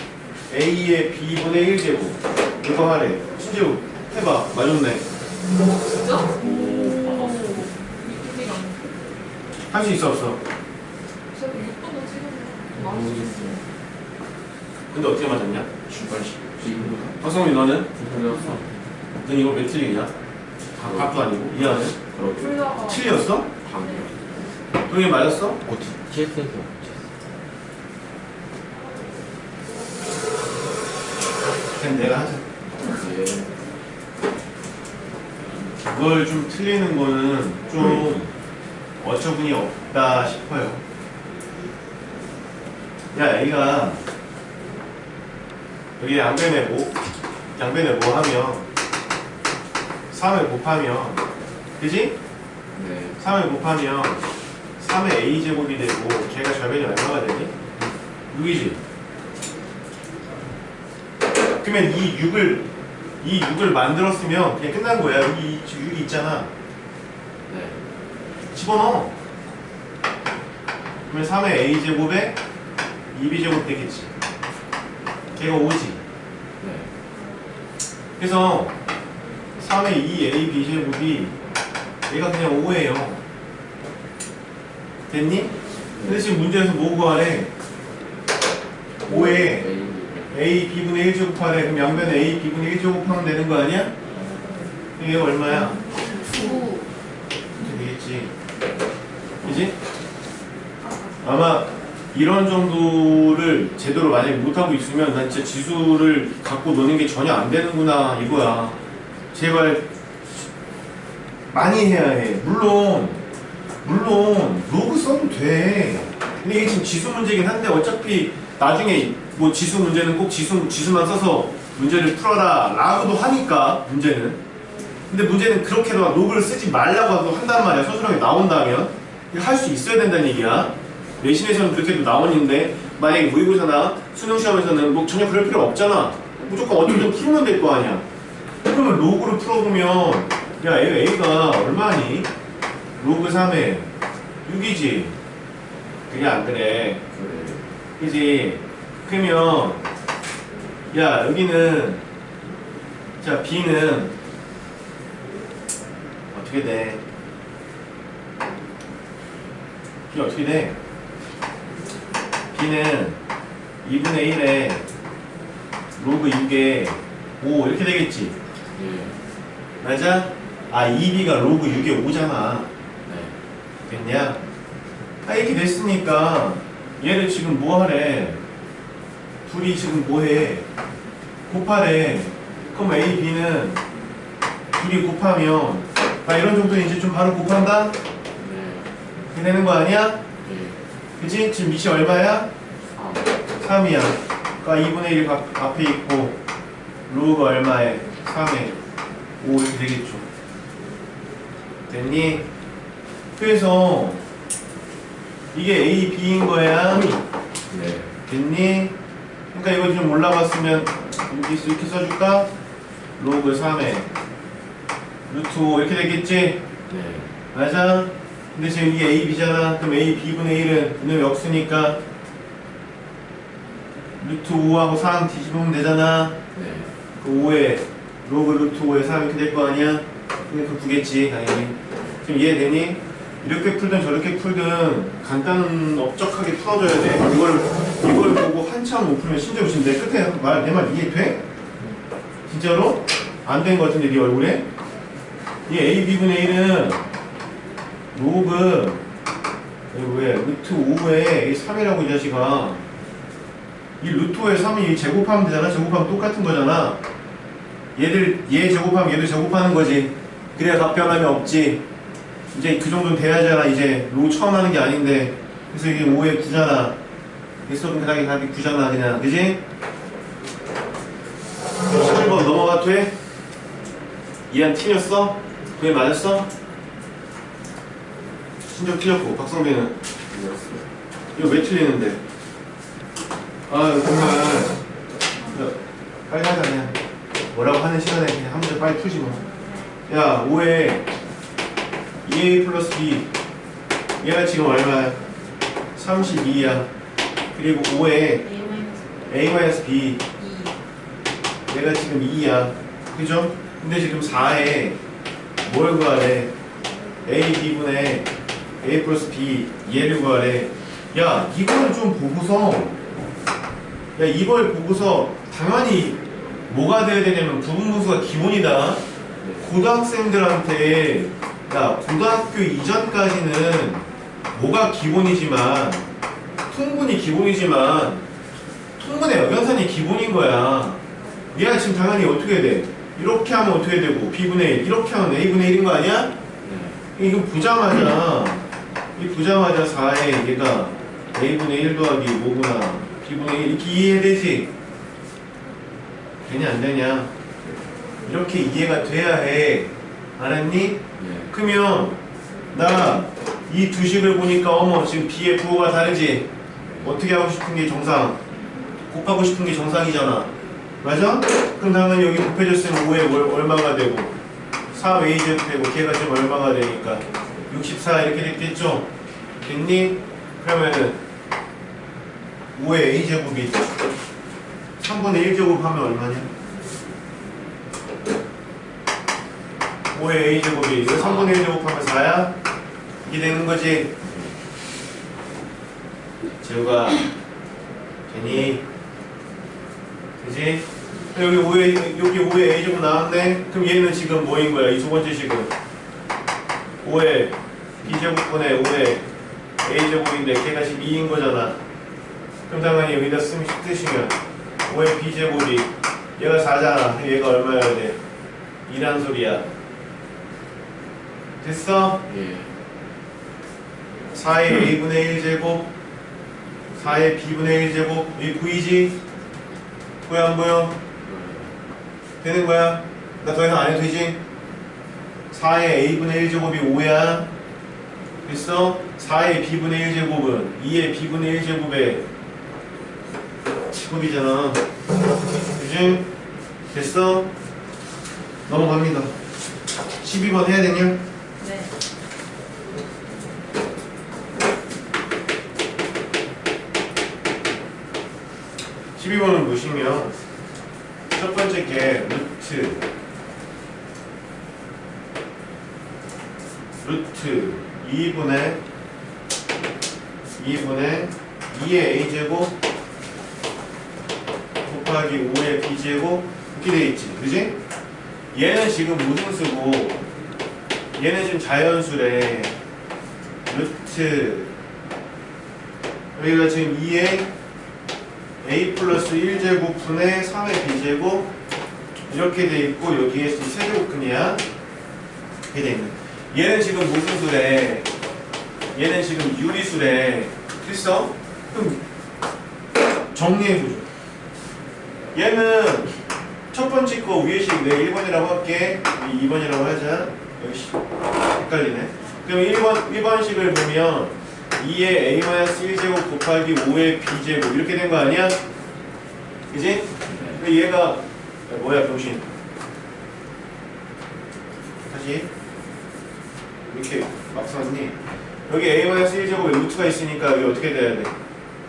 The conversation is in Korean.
a의 b분의 1제곱. 이거 하래 신재우 해봐. 맞았네. 진짜? 할 수 있어 없어? 제가 6번도 찍었네. 모르겠어요. 근데 어떻게 맞았냐? 주관식. 박성민 너는? 그래서 넌 이거 몇 틀리냐? 각도 아니고? 그렇게 풀다가. 7이었어? 방금 동이 맞았어? 어떻게 TS에서 그냥 내가 하자. 예. 그걸 좀 틀리는 거는 좀 어처구니 없다 싶어요. 야, A가 여기 안 빼내고 양변에 뭐 하면 3을 곱하면 그지? 네. 3을 곱하면 3의 a제곱이 되고 걔가 절변이 얼마가 되니? 6이지 그러면 이 6을 이 6을 만들었으면 그냥 끝난 거야 여기 6이 있잖아 네. 집어넣어 그러면 3의 a제곱에 2b제곱 되겠지 걔가 5지 네. 그래서 3의 2ab 제곱이 얘가 그냥 5예요. 됐니? 근데 지금 문제에서 뭐 구하래? 5에 A. b분의 1 제곱하래. 그럼 양변에 a b분의 1 제곱하면 되는 거 아니야? 이게 얼마야? 9. 이렇게 되겠지. 그지? 아마 이런 정도를 제대로 만약에 못하고 있으면 난 진짜 지수를 갖고 노는 게 전혀 안 되는구나 이거야. 제발 많이 해야 해. 물론 물론 로그 써도 돼. 근데 이게 지금 지수 문제긴 한데 어차피 나중에 뭐 지수 문제는 꼭 지수 지수만 써서 문제를 풀어라 라고도 하니까 문제는. 근데 문제는 그렇게도 로그를 쓰지 말라고 한단 말이야. 서술형이 나온다면 할 수 있어야 된다는 얘기야. 내신에서는 그렇게도 나오는데 만약에 모의고사나 수능 시험에서는 뭐 전혀 그럴 필요 없잖아. 무조건 어떻게든 풀면 될 거 아니야. 그러면 로그를 풀어보면 야얘 A가 얼마니? 로그 3에 6이지. 그게 안. 그래. 그지? 그러면 야 여기는 자 B는 어떻게 돼? B 어떻게 돼? B는 2분의 1에 로그 6에 5 이렇게 되겠지? 예. 맞아? 아 2B가 로그 6에 5잖아 네. 됐냐? 아 이렇게 됐으니까 얘를 지금 뭐 하래? 둘이 지금 뭐해? 곱하래. 그럼 A, B는 둘이 곱하면 아 이런 정도는 이제 좀 바로 곱한다? 네. 되는 거 아니야? 예. 그치? 지금 밑이 얼마야? 3. 3이야. 그러니까 2분의 1 앞에 있고 로우가 얼마에? 3에 5 이렇게 되겠죠. 됐니? 그래서 이게 A, B인 거야. 네. 됐니? 그러니까 이거 좀 올라갔으면 여기 이렇게 써줄까? 로그 3에 루트 5 이렇게 되겠지? 네. 맞아? 근데 지금 이게 A, B잖아. 그럼 A, B분의 1은 이놈 역수니까 루트 5하고 3 뒤집으면 되잖아. 네. 그 5에 로그 루트 5에 3 이렇게 될 거 아니야? 그 9겠지 당연히. 지금 이해되니? 이렇게 풀든 저렇게 풀든 간단 업적하게 풀어줘야 돼. 이걸 이걸 보고 한참 못 풀면 심지어 지금 내 끝에 말내 말 이해 돼? 진짜로? 안 된 거 같은데 네 얼굴에? 이 A B분의 1은 로그 여기 왜? 루트 5에 3이라고 이 자식아. 이 루트 5에 3이 제곱하면 되잖아. 제곱하면 똑같은 거잖아. 얘들 얘 제곱하면 얘도 제곱하는 거지. 그래야 답변함이 없지. 이제 그 정도는 돼야잖아. 이제 로우 처음 하는 게 아닌데. 그래서 이게 5에 9잖아. 그래서 그럼 그다음에 답이 9잖아 그냥. 그지? 11번 넘어가도 돼? 이한 틀렸어? 그게 맞았어? 신정 틀렸고 박성빈은 이거 왜 틀리는데? 아 정말 야, 빨리 하자 그냥 뭐라고 하는 시간에 그냥 한 문제 빨리 풀지 뭐야 5에 2a 플러스 b 얘가 지금 얼마야? 32야 그리고 5에 A 마이너스 b 2. 얘가 지금 2야 그죠? 근데 지금 4에 뭘 구하래? a b분의 a 플러스 b 얘를 구하래 야 이거를 좀 보고서 야 이걸 보고서 당연히 뭐가 돼야 되냐면 부분분수가 기본이다 고등학생들한테 야 고등학교 이전까지는 뭐가 기본이지만 통분이 기본이지만 통분의 여변산이 기본인 거야 얘가 지금 당연히 어떻게 돼? 이렇게 하면 어떻게 되고 b분의 1 이렇게 하면 a분의 1인 거 아니야? 네. 이거 보자마자 이 보자마자 4에 얘가 a분의 1 더하기 5구나 b분의 1 이렇게 이해되지? 되냐 안 되냐? 이렇게 이해가 돼야 해 알았니? 네. 그러면 나 이 두 식을 보니까 어머 지금 b의 부호가 다르지 어떻게 하고 싶은 게 정상 곱하고 싶은 게 정상이잖아 맞아? 그럼 당연히 여기 곱해졌으면 5에 얼마가 되고 4a제곱 되고 걔가 지금 얼마가 되니까 64 이렇게 됐겠죠? 됐니? 그러면은 5의 a제곱이 3분의 1제곱 하면 얼마냐? 5의 a제곱이 이거 3분의 1제곱 하면 4야? 이게 되는 거지? 재우가 되니? 그지? 여기 5의 여기 5의 a제곱 나왔네? 그럼 얘는 지금 뭐인 거야? 이 두 번째 식은 5의 b제곱분의 5의 a제곱인데 걔가 지금 2인 거잖아 그럼 당연히 여기다 쓰면 쓰시면 5의 b제곱이 얘가 4잖아 얘가 얼마여야 돼? 2란 소리야 됐어? 예. 4의 a분의 1제곱 4의 b분의 1제곱 이 9이지? 보여 안 보여? 되는 거야? 나 더 이상 안 해도 되지? 4의 a분의 1제곱이 5야 됐어? 4의 b분의 1제곱은 2의 b분의 1제곱의 제곱이잖아 그지? 됐어? 넘어갑니다 12번 해야 되냐? 네. 12번을 보시면 첫 번째 게 루트 루트 2분의 2분의 2의 a제곱 곱하기 5의 b제곱 이렇게 돼 있지 그지? 얘는 지금 무슨 수고? 얘는 지금 자연수래. 루트. 여기가 지금 2의 a 플러스 1제곱분의 3의 b제곱 이렇게 돼 있고 여기에 이 세제곱근이야. 이렇게 돼 있는 얘는 지금 무슨 수래? 얘는 지금 유리수래. 됐어? 그럼 정리해보죠. 얘는 첫 번째 거 위에식 내 1번이라고 할게? 2번이라고 하자. 여기 헷갈리네. 그럼 1번, 1번식을 보면 2의 a-1제곱 곱하기 5의 b제곱 이렇게 된 거 아니야? 그지? 얘가 야, 뭐야 병신? 다시 이렇게 막 썼니? 여기 a-1제곱에 루트가 있으니까 여기 어떻게 돼야 돼?